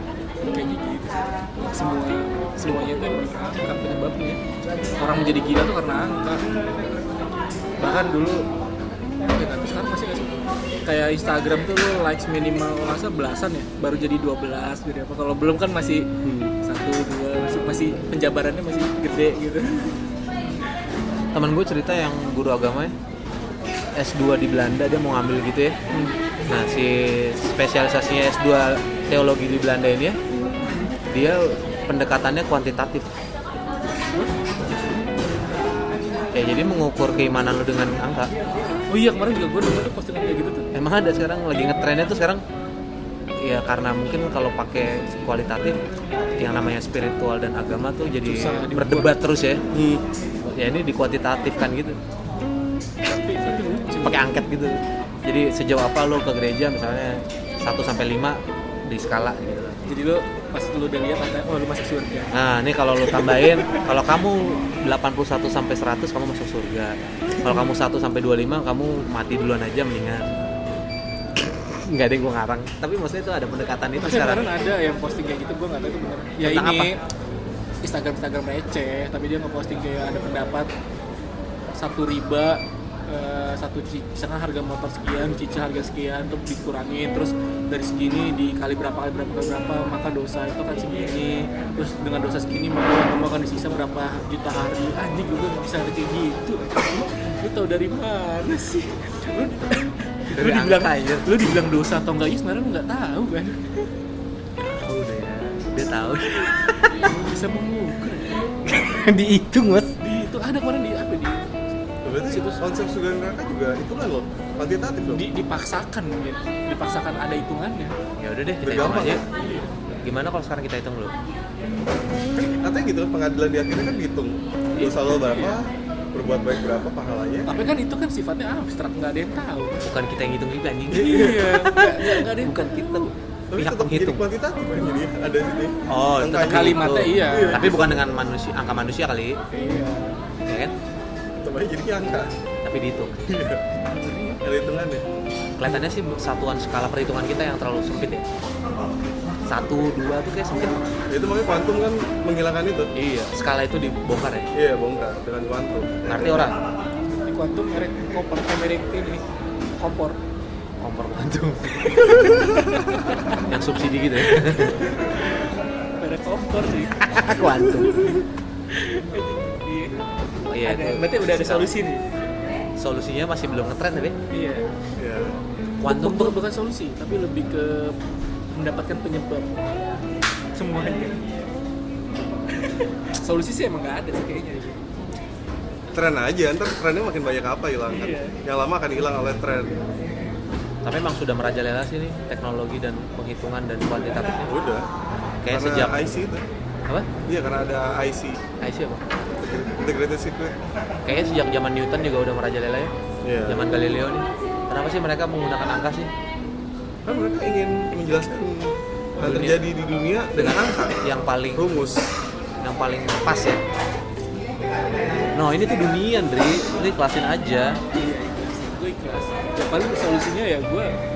Kayaknya gitu. Semua semuanya itu angka penyebabnya. Orang menjadi gila tuh karena angka. Bahkan dulu ya tahu sekarang masih nggak sih kayak Instagram tuh lu likes minimal masa belasan ya baru jadi 12 gitu apa kalau belum kan masih satu dua masih masih penjabarannya masih gede gitu teman gue cerita yang guru agama ya. S2 di Belanda dia mau ngambil gitu ya. Nah si spesialisasinya S2 teologi di Belanda ini ya dia pendekatannya kuantitatif. Ya jadi mengukur keimanan lu dengan angka. Oh iya kemarin juga gue tuh postingan kayak gitu tuh. Emang ada sekarang lagi ngetrennya tuh sekarang? Ya karena mungkin kalau pakai kualitatif yang namanya spiritual dan agama tuh jadi Susah berdebat terus ya. Hmm. Ya ini dikuantitatifkan gitu. Pakai angket gitu. Jadi sejauh apa lo ke gereja misalnya 1 sampai 5 di skala gitu. Jadi lo pas lu udah lihat ada oh lu masuk surga. Nah ini kalau lo tambahin kalau kamu 81 sampai 100 kamu masuk surga. Kalau kamu 1 sampai 25 kamu mati duluan aja mendingan. Nggak deh gue ngarang. Tapi maksudnya itu ada pendekatan itu sekarang ada yang posting kayak gitu gue nggak tahu itu bener. Ya Tentang ini Instagram Instagram receh tapi dia ngeposting kayak ada pendapat satu riba eh, satu misalkan harga motor sekian cicil harga sekian terus dikurangin terus dari segini dikali berapa kali berapa kali berapa maka dosa itu akan segini. Terus dengan dosa segini maka kamu akan disisa berapa juta hari. Anjing gue nggak bisa ada kayak gitu. Lu tau dari mana sih? Lu, Dari lu dibilang angka, ya. lu dibilang dosa atau enggak ya sebenarnya lu nggak tahu kan? Tahu deh ya dia tahu bisa mengukur dihitung mas. Di itu ada kemarin di apa di? Berarti Situs- konsep surga neraka juga itu kan loh kuantitatif dong di dipaksakan mungkin dipaksakan ada hitungannya. Ya udah deh kita hitung aja. ya? gimana kalau sekarang kita hitung dulu? Katanya gitu pengadilan di akhirnya kan dihitung. Dosa lo berapa berbuat baik berapa pahalanya. Tapi kan itu kan sifatnya abstrak nggak ada yang tahu. Bukan kita yang hitung juga anjing. Iya nggak nggak- nggak ada yang bukan kita tapi pihak tetap jadi penghitung kuantitatif kan jadi ada sini. Oh tetap kalimatnya gitu. iya. tapi bukan dengan manusia angka manusia kali. Iya. Ya kan? Tetap aja jadi angka. Tapi dihitung. Ada hitungannya kelihatannya sih satuan skala perhitungan kita yang terlalu sempit ya. Satu dua tuh kayak sempit. Ya, itu makanya kuantum kan menghilangkan itu. Iya skala itu dibongkar ya? Iya bongkar dengan kuantum. Ngerti orang? Di kuantum merek koper eh, merek ini kompor kompor kuantum yang subsidi gitu ya. Merek kompor sih. Kuantum oh iya ada, itu berarti udah ada solusi nih. Solusinya masih belum ngetren tapi iya. Ya kuantum Bukan- tuh bukan solusi tapi lebih ke mendapatkan penyebab semuanya. Solusi sih emang nggak ada sih kayaknya tren aja ntar trennya makin banyak apa hilang kan? Iya. yang lama akan hilang oleh tren tapi emang sudah merajalela sih nih teknologi dan penghitungan dan kuantitatifnya. Udah. Kayak karena sejak- IC itu. Apa? Iya karena ada IC IC apa? Integrated circuit kayaknya sejak zaman Newton juga udah merajalela ya. Iya. zaman Galileo nih. Kenapa sih mereka menggunakan angka sih? Kan mereka ingin menjelaskan Dunia. terjadi di dunia dengan angka. Yang paling rumus. Yang paling pas ya. No ini tuh dunia Dri ini kelasin aja paling solusinya ya gue